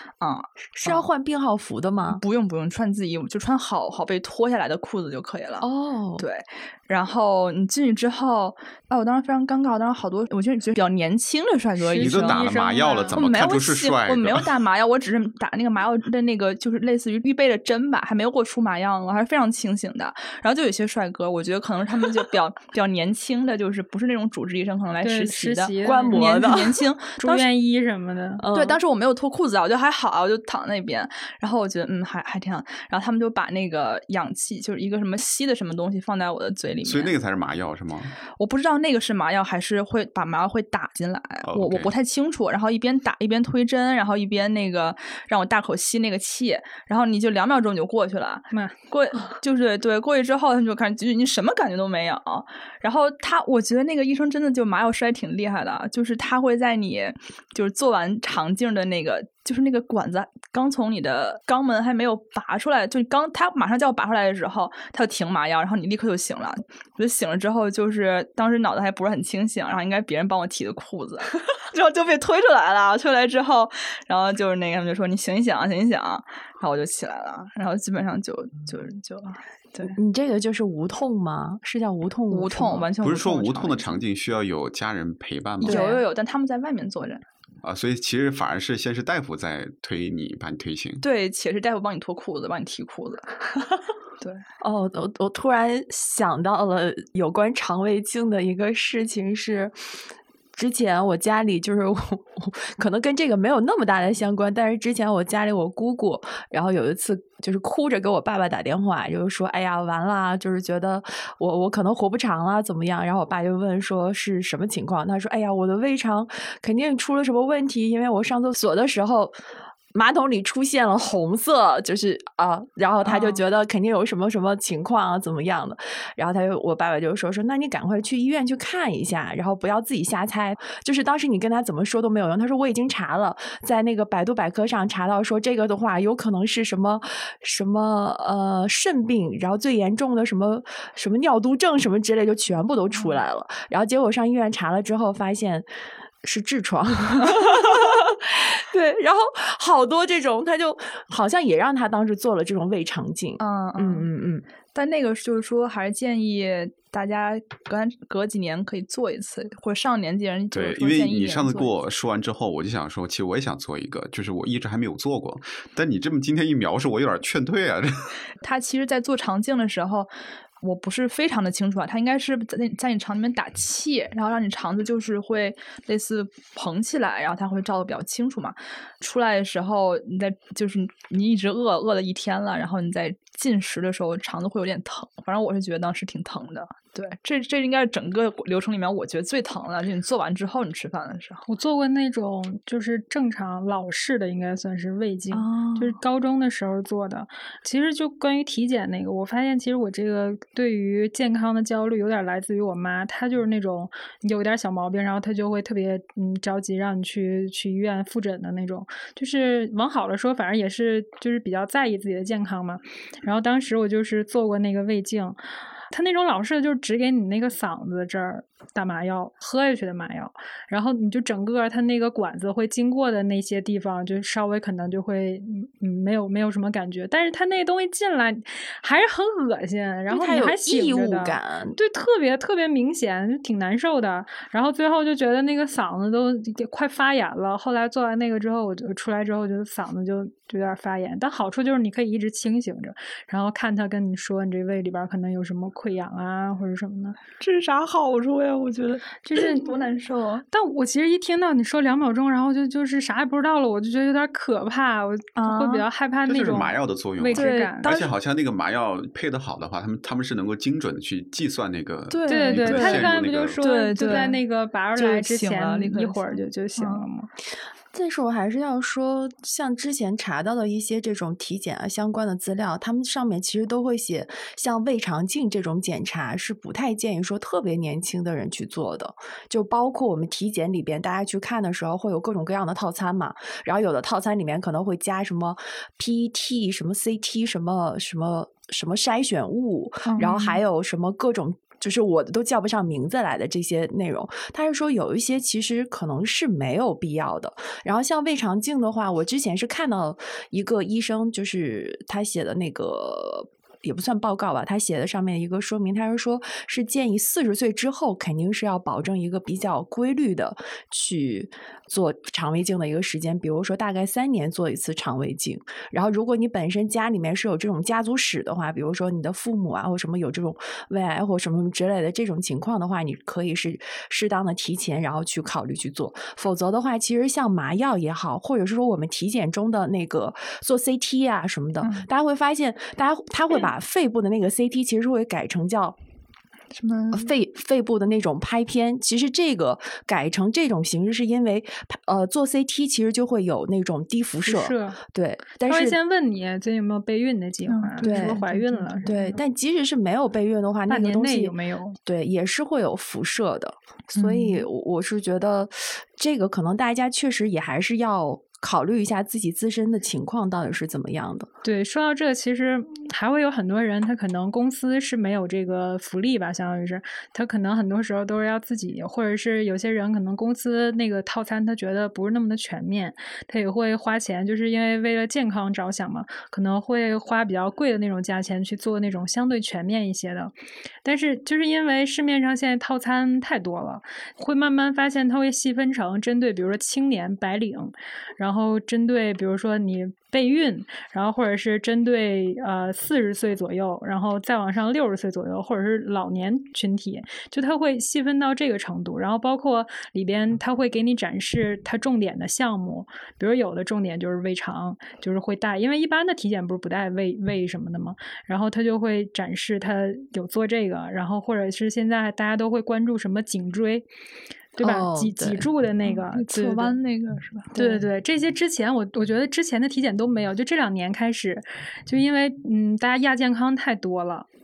啊、是要换病号服的吗？不用不用穿自己衣服，就穿好好被脱下来的裤子就可以了。哦，对，然后你进去之后，啊，我当时非常尴尬，当时好多我觉得觉得比较年轻的帅哥是医生。你都打了麻药了，医生啊怎我没有么看出是帅哥？我没有打麻药，我只是打那个麻药的那个，就是类似于预备的针吧，还没有给我出麻药呢，我还是非常清醒的。然后就有些帅哥，我觉得可能是他们就比较比较年轻的，就是不是那种主治医生，可能来实习的习观摩的年轻。住院医什么的。对，嗯当时我没有脱裤子啊，我觉得还好啊，我就躺那边，然后我觉得嗯还还挺好，然后他们就把那个氧气，就是一个什么吸的什么东西放在我的嘴里面，所以那个才是麻药是吗？我不知道那个是麻药还是会把麻药会打进来，哦我我不太清楚。然后一边打一边推针，然后一边那个让我大口吸那个气，然后你就两秒钟你就过去了。妈过就是对过去之后，他们就开始就你什么感觉都没有。然后他，我觉得那个医生真的就麻药摔挺厉害的，就是他会在你就是做完肠镜的那个，就是那个管子刚从你的肛门还没有拔出来，就刚他马上就要拔出来的时候，他就停麻药，然后你立刻就醒了。我就醒了之后，就是当时脑子还不是很清醒，然后应该别人帮我提的裤子，然后就被推出来了。推出来之后，然后就是那个他们就说你醒一醒，醒一醒，然后我就起来了，然后基本上就就就对你这个就是无痛吗？是叫无痛无痛，完全不是说无痛的场景需要有家人陪伴吗？有有有，但他们在外面坐着。啊，所以其实反而是先是大夫在推你，把你推醒。对，且是大夫帮你脱裤子，帮你提裤子。对，哦，我我突然想到了有关肠胃镜的一个事情是。之前我家里就是可能跟这个没有那么大的相关，但是之前我家里我姑姑，然后有一次就是哭着给我爸爸打电话，就是说：“哎呀，完了，就是觉得我我可能活不长了，怎么样？”然后我爸就问说是什么情况，他说：“哎呀，我的胃肠肯定出了什么问题，因为我上厕所的时候。”马桶里出现了红色，就是啊，然后他就觉得肯定有什么什么情况啊，怎么样的，然后他就我爸爸就说说，那你赶快去医院去看一下，然后不要自己瞎猜。就是当时你跟他怎么说都没有用，他说我已经查了，在那个百度百科上查到说这个的话有可能是什么什么呃肾病，然后最严重的什么什么尿毒症什么之类就全部都出来了。然后结果上医院查了之后发现是痔疮。对，然后好多这种，他就好像也让他当时做了这种胃肠镜。嗯嗯嗯嗯，但那个就是说，还是建议大家隔隔几年可以做一次，或者上年纪人对，因为你上次跟我说完之后，我就想说，其实我也想做一个，就是我一直还没有做过。但你这么今天一描述，我有点劝退啊。他其实，在做肠镜的时候。我不是非常的清楚啊，它应该是在在你肠里面打气，然后让你肠子就是会类似膨起来，然后它会照的比较清楚嘛。出来的时候，你在就是你一直饿饿了一天了，然后你在进食的时候，肠子会有点疼。反正我是觉得当时挺疼的。对，这这应该是整个流程里面我觉得最疼的，就你做完之后你吃饭的时候。我做过那种就是正常老式的，应该算是胃镜，就是高中的时候做的。其实就关于体检那个，我发现其实我这个对于健康的焦虑有点来自于我妈，她就是那种有点小毛病，然后她就会特别嗯着急让你去去医院复诊的那种。就是往好了说，反正也是就是比较在意自己的健康嘛。然后当时我就是做过那个胃镜。他那种老式的，就是只给你那个嗓子这儿打麻药，喝下去的麻药，然后你就整个他那个管子会经过的那些地方，就稍微可能就会嗯没有没有什么感觉，但是他那东西进来还是很恶心，然后你还异物感，对，特别特别明显，就挺难受的。然后最后就觉得那个嗓子都快发炎了。后来做完那个之后，我就出来之后，就嗓子就就有点发炎。但好处就是你可以一直清醒着，然后看他跟你说你这胃里边可能有什么。溃疡啊，或者什么的，这是啥好处呀？我觉得 就是 多难受啊！但我其实一听到你说两秒钟，然后就就是啥也不知道了，我就觉得有点可怕，我会比较害怕那种麻药的作用，未知感。而且好像那个麻药配的好的话，他们他们是能够精准的去计算那个对对对，他刚才不就说就在那个拔出来之前一会儿就就行了吗？但是我还是要说，像之前查到的一些这种体检啊相关的资料，他们上面其实都会写，像胃肠镜这种检查是不太建议说特别年轻的人去做的。就包括我们体检里边，大家去看的时候会有各种各样的套餐嘛，然后有的套餐里面可能会加什么 PET、什么 CT、什么什么什么筛选物，然后还有什么各种。就是我都叫不上名字来的这些内容，他是说有一些其实可能是没有必要的。然后像胃肠镜的话，我之前是看到一个医生，就是他写的那个。也不算报告吧，他写的上面一个说明，他是说，是建议四十岁之后肯定是要保证一个比较规律的去做肠胃镜的一个时间，比如说大概三年做一次肠胃镜。然后，如果你本身家里面是有这种家族史的话，比如说你的父母啊或什么有这种胃癌或什么之类的这种情况的话，你可以是适当的提前然后去考虑去做。否则的话，其实像麻药也好，或者是说我们体检中的那个做 CT 啊什么的，大家会发现，大家他会 把肺部的那个 CT 其实会改成叫什么肺肺部的那种拍片，其实这个改成这种形式是因为呃做 CT 其实就会有那种低辐射，对。但是先问你最近有没有备孕的计划，对，是不是怀孕了？对。但即使是没有备孕的话，那个东西有没有？对，也是会有辐射的。所以我是觉得这个可能大家确实也还是要。考虑一下自己自身的情况到底是怎么样的。对，说到这，其实还会有很多人，他可能公司是没有这个福利吧，相当于是他可能很多时候都是要自己，或者是有些人可能公司那个套餐他觉得不是那么的全面，他也会花钱，就是因为为了健康着想嘛，可能会花比较贵的那种价钱去做那种相对全面一些的。但是就是因为市面上现在套餐太多了，会慢慢发现它会细分成针对，比如说青年、白领，然后。然后针对，比如说你备孕，然后或者是针对呃四十岁左右，然后再往上六十岁左右，或者是老年群体，就它会细分到这个程度。然后包括里边，它会给你展示它重点的项目，比如有的重点就是胃肠，就是会带，因为一般的体检不是不带胃胃什么的吗？然后它就会展示它有做这个，然后或者是现在大家都会关注什么颈椎。对吧？脊脊柱的那个侧弯那个是吧？对对对，这些之前我我觉得之前的体检都没有，就这两年开始，就因为嗯，大家亚健康太多了。